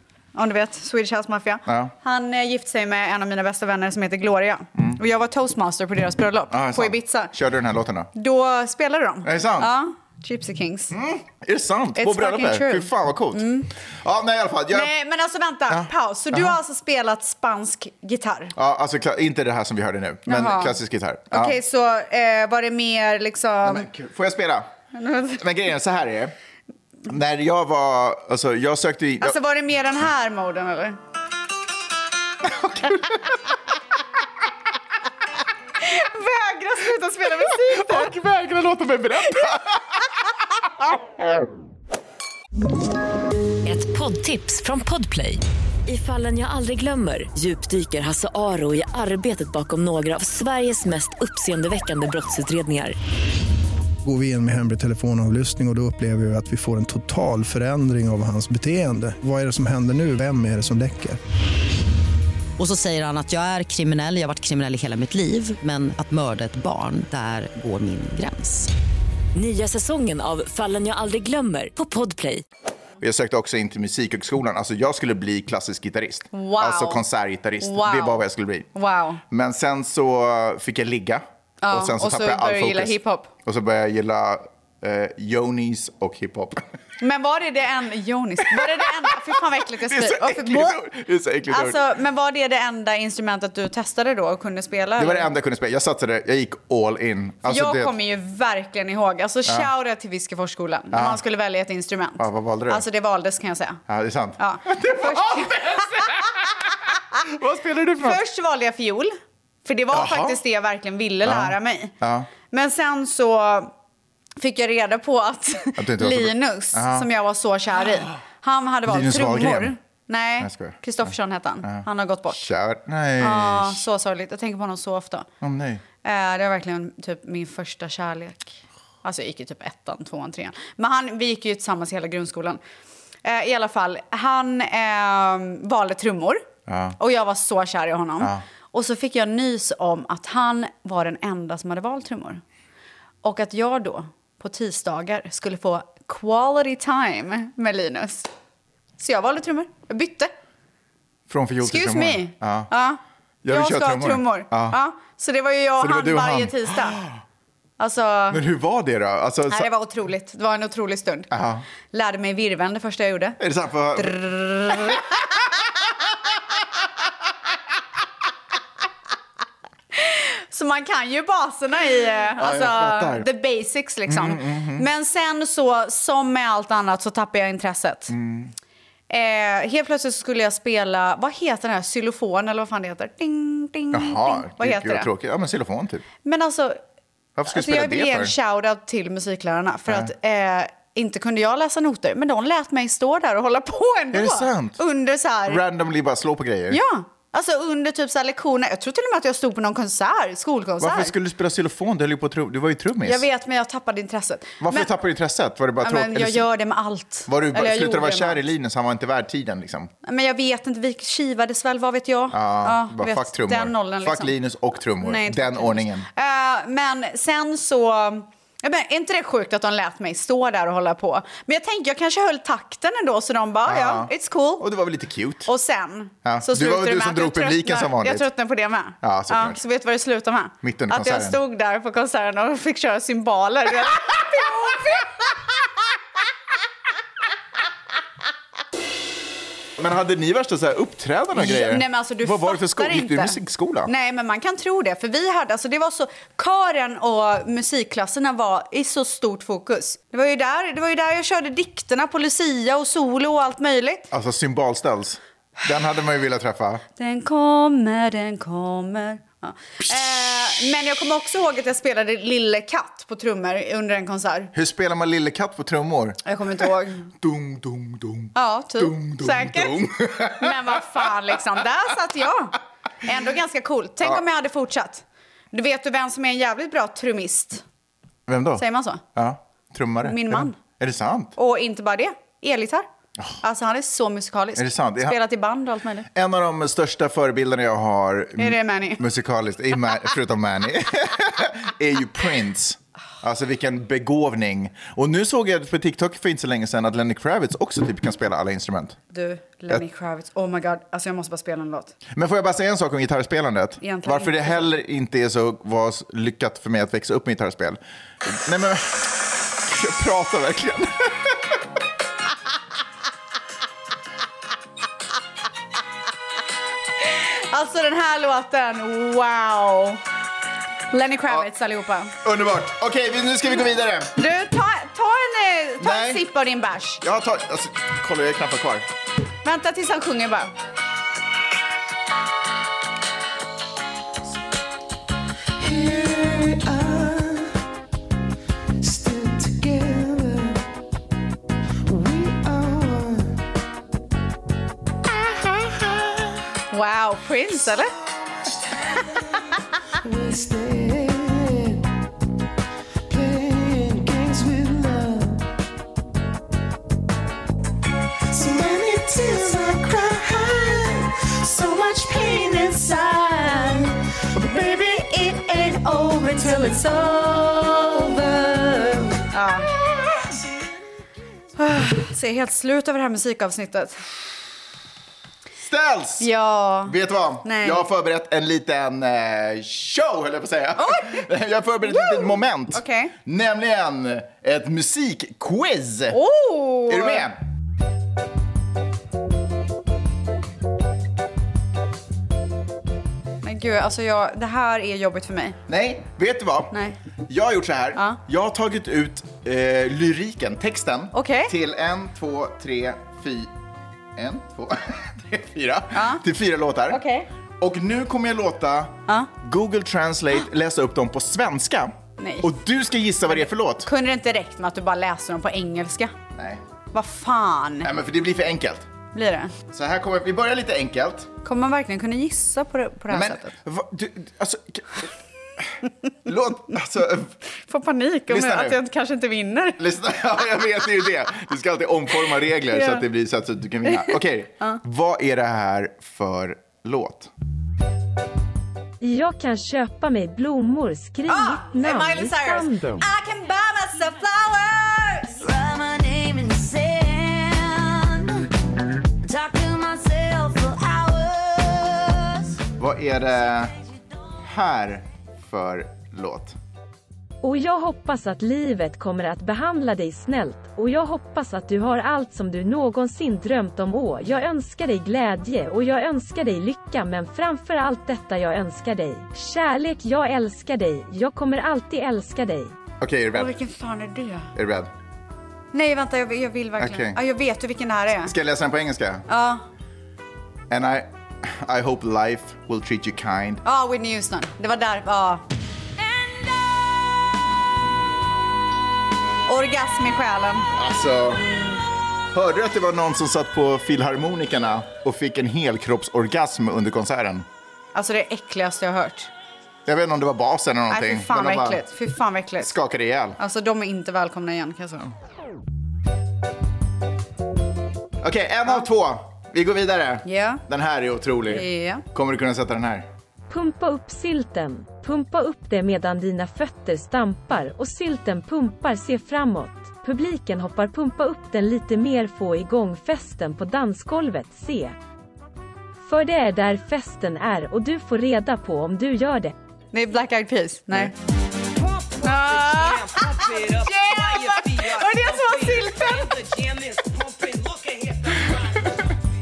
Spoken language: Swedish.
om du vet, Swedish House Mafia. Ja. Han eh, gifte sig med en av mina bästa vänner som heter Gloria. Och jag var toastmaster på deras bröllop Mm. Ja, det är på sant. Ibiza. Körde du den här låten då? Då spelade de. Är det sant? Ja, Gypsy Kings. Mm. Är det sant? It's På fucking bröllopet? true. Mm. Fy fan vad coolt. Ja, nej i alla fall. Jag... Nej, men alltså vänta, Ja. paus. Så du har alltså spelat spansk gitarr? Ja, alltså kla- inte det här som vi hörde nu, men Jaha. klassisk gitarr. Ja. Okej, så eh, var det mer liksom... Men kul. Får jag spela? Men grejen, är, så här är det. När jag var, alltså jag sökte i... Alltså var det mer den här moden eller? Vägra sluta spela musik där. jag vägrar låta mig berätta. Ett poddtips från Podplay. I fallen jag aldrig glömmer djupdyker Hasse Aro i arbetet bakom några av Sveriges mest uppseendeväckande brottsutredningar. Går vi in med hemlig telefonavlyssning och, och då upplever vi att vi får en total förändring av hans beteende. Vad är det som händer nu? Vem är det som läcker? Och så säger han att jag är kriminell, jag har varit kriminell i hela mitt liv men att mörda ett barn, där går min gräns. Nya säsongen av Fallen jag aldrig glömmer på Podplay. Jag sökte också in till Musikhögskolan. Alltså jag skulle bli klassisk gitarrist. Wow. Alltså konsertgitarrist. Wow. Det var vad jag skulle bli. Wow. Men sen så fick jag ligga. Ja, och sen så och så tappade jag all började du gilla fokus. hiphop. Och så började jag gilla eh, Jonis och hiphop. Men var det det en... Jonis, var det det enda... Fy fan vad äckligt jag Det är så spyr. Och för- äckligt ord. Det är så äckligt ord. Alltså, men var det det enda instrumentet du testade då och kunde spela? Det var det eller? enda jag kunde spela. Jag satsade, jag gick all in. Alltså, jag det- kommer ju verkligen ihåg, alltså shoutout till Viskeforsskolan, när man skulle välja ett instrument. Ja, vad valde du? Alltså det valdes kan jag säga. Ja, det är sant. Ja. Det var Först- Vad spelade du för något? Först valde jag fiol, för det var Jaha. faktiskt det jag verkligen ville lära mig. Ja. Men sen så fick jag reda på att, Att du inte var så- Linus, Jaha. som jag var så kär i, han hade valt Linus trummor. Wahlgren? Nej, jag skojar. Kristoffersson hette han. Ja. Han har gått bort. Kör. Nej. Ja, så sorgligt. Jag tänker på honom så ofta. Åh, nej. Eh, Det var verkligen typ min första kärlek. Alltså jag gick ju typ ettan, tvåan, trean. Men han, vi gick ju tillsammans hela grundskolan. Eh, I alla fall, han eh, valde trummor. Ja. Och jag var så kär i honom. Ja. Och så fick jag nys om att han var den enda som hade valt trummor. Och att jag då, på tisdagar, skulle få quality time med Linus. Så jag valde trummor. Jag bytte. Från fiol till Excuse trummor. me. Ja. Jag, Jag vill köra ska ha trummor. trummor. Ja. Ja. Så det var ju jag Så och det var han du och varje han. tisdag. Alltså, Men hur var det då? Alltså, nej, så- det var otroligt. Det var en otrolig stund. Ja. Lärde mig virveln det första jag gjorde. Är det sant? För... Så man kan ju baserna i eh, alltså, fattar. Mm, the basics liksom. Men sen så, som med allt annat, så tappade jag intresset. Mm. Eh, helt plötsligt så skulle jag spela, vad heter den här, xylofon eller vad fan det heter? Ding, ding, Jaha, ding. Vad gud, heter vad det? Tråkigt. Ja, men xylofon typ. Men alltså, Varför ska alltså du jag spela vill ge en det för? shoutout till musiklärarna för att eh, inte kunde jag läsa noter, men de lät mig stå där och hålla på ändå. Är det sant? Under så här, Randomly bara slå på grejer. ja, alltså under typ så här lektioner. Jag tror till och med att jag stod på någon konsert, skolkonsert. Varför skulle du spela xylofon? Du, höll ju på trum... du var ju trummis. Jag vet, men jag tappade intresset. Varför men, tappade du intresset? Var det bara ja, tråkigt? men Jag Eller- gör det med allt. Var du Eller jag bara, slutade gjorde vara det kär med i allt. Linus, han var inte värd tiden liksom. Men jag vet inte, vi kivades väl, vad vet jag? Ja, du bara vet, fuck trummor. Den åldern Fuck liksom. Linus och trummor. Nej, inte Den fuck Linus. ordningen. Eh, men sen så... Jag menar, är inte det sjukt att de lät mig stå där och hålla på? Men jag tänkte, jag kanske höll takten ändå, så de bara, ja, it's Och cool. det var väl lite cute? Och sen Ja, det så var slutade väl du med som att jag drog publiken tröttnade- som vanligt. Jag tröttnade på det med. Ja, såklart. så vet du vad det slutade med? Mitt under att jag konserten. stod där på konserten och fick köra cymbaler. Men hade ni värsta så här uppträdanden och grejer? Ja, Nej, men alltså, du Vad var det för fattar skola? Gick du i inte. musikskola? Nej, men man kan tro det. För vi hade, alltså det var så, kören och musikklasserna var i så stort fokus. Det var ju där, det var ju där jag körde dikterna på Lucia och solo och allt möjligt. Alltså symbolställs. Den hade man ju velat träffa. Den kommer, den kommer. Ja. Eh, men jag kommer också ihåg att jag spelade Lille Katt på trummor under en konsert. Hur spelar man Lille Katt på trummor? Jag kommer inte ihåg. Dung, dung, dung. Ja, typ. Dung, dung, Säkert. dung. Men vad fan, liksom. Där satt jag. Ändå ganska coolt. Tänk om jag hade fortsatt. Du vet du vem som är en jävligt bra trummist? Vem då? Säger man så? Ja, trummare. Min man. Är det sant? Och inte bara det, elgitarr. Alltså han är så musikalisk. Är det sant? Är han- Spelat i band och allt möjligt. En av de största förebilderna jag har Är det Manny? musikaliskt, i Ma- förutom Manny, är ju Prince. Alltså vilken begåvning. Och nu såg jag på TikTok för inte så länge sedan att Lenny Kravitz också typ kan spela alla instrument. Du, Lenny Kravitz. Oh my god. Alltså jag måste bara spela en låt. Men får jag bara säga en sak om gitarrspelandet? Egentligen Varför det inte. heller inte är så var så lyckat för mig att växa upp med gitarrspel. Nej men, jag pratar verkligen. Alltså den här låten. Wow. Lenny Kravitz allihopa. Underbart. Okej, vi- nu ska vi gå vidare. Du, ta, ta en, eh, ta Nej. en sipp av din bärs. Jag tar, alltså, kolla jag är knappt kvar. Vänta tills han sjunger bara. Here we are, still together. We are one. Wow, Prince eller? We're staying, playing games with love. So many tears I cried, so much pain inside. But baby, it ain't over till it's over. Ser helt slut över det här musikavsnittet. Ställs! Ja. Vet du vad? Nej. Jag har förberett en liten eh, show, höll jag på att säga. Oj! jag har förberett ett litet moment. Okej. Nämligen ett musikquiz. Oh! Är du med? Men gud, alltså jag, det här är jobbigt för mig. Nej, vet du vad? Nej. Jag har gjort så här. Ja. Jag har tagit ut eh, lyriken, texten, Okej. till en, två, tre, fy... En, två, tre, fyra. Till fyra låtar. Okej. Och nu kommer jag låta Ja. Google Translate läsa upp dem på svenska. Nej. Och du ska gissa vad det är för låt. Kunde det inte räckt med att du bara läste dem på engelska? Nej. Vad fan Nej, men för det blir för enkelt. blir det? Så här kommer, vi börjar lite enkelt. Kommer man verkligen kunna gissa på det, på det här Men, sättet? va, du, alltså, k- låt, alltså, Får panik om Lyssna jag, nu. att jag kanske inte vinner. lyssna, ja, jag vet det är ju det. Du ska alltid omforma regler så Ja. att det blir så att du kan vinna. Okej, vad är det här för låt? Jag kan köpa mig blommor, skriv Ah, mitt det är namn Miley i Cyrus. sanden. I can buy myself flowers! Write my name in the sand. Talk to myself for hours. Vad är det här för låt? Och jag hoppas att livet kommer att behandla dig snällt. Och jag hoppas att du har allt som du någonsin drömt om. Åh, jag önskar dig glädje och jag önskar dig lycka. Men framför allt detta jag önskar dig. Kärlek, jag älskar dig. Jag kommer alltid älska dig. Okej, är du Åh, beredd? vilken fan är det? Är du beredd? Nej, vänta, jag, jag vill Okej. verkligen. Ja, jag vet ju vilken det här är. Ska jag läsa den på engelska? Ja. And I, I hope life will treat you kind. Ja, Whitney Houston. Det var där. Ja. Orgasm i själen. Alltså, hörde du att det var någon som satt på filharmonikerna och fick en helkroppsorgasm under konserten? Alltså det äckligaste jag har hört. Jag vet inte om det var basen eller någonting. Nej, fy fan men vad de bara äckligt. Fy fan vad äckligt. skakade ihjäl. Alltså de är inte välkomna igen kan jag säga. Okej, en av två. Vi går vidare. Ja. Den här är otrolig. Ja. Kommer du kunna sätta den här? Pumpa upp sylten. Pumpa upp det medan dina fötter stampar och sylten pumpar sig framåt. Publiken hoppar pumpa upp den lite mer få igång festen på dansgolvet se. För det är där festen är och du får reda på om du gör det. Det är Black Eyed Peas. Nej. Ah. Jävlar! Och det som var sylten!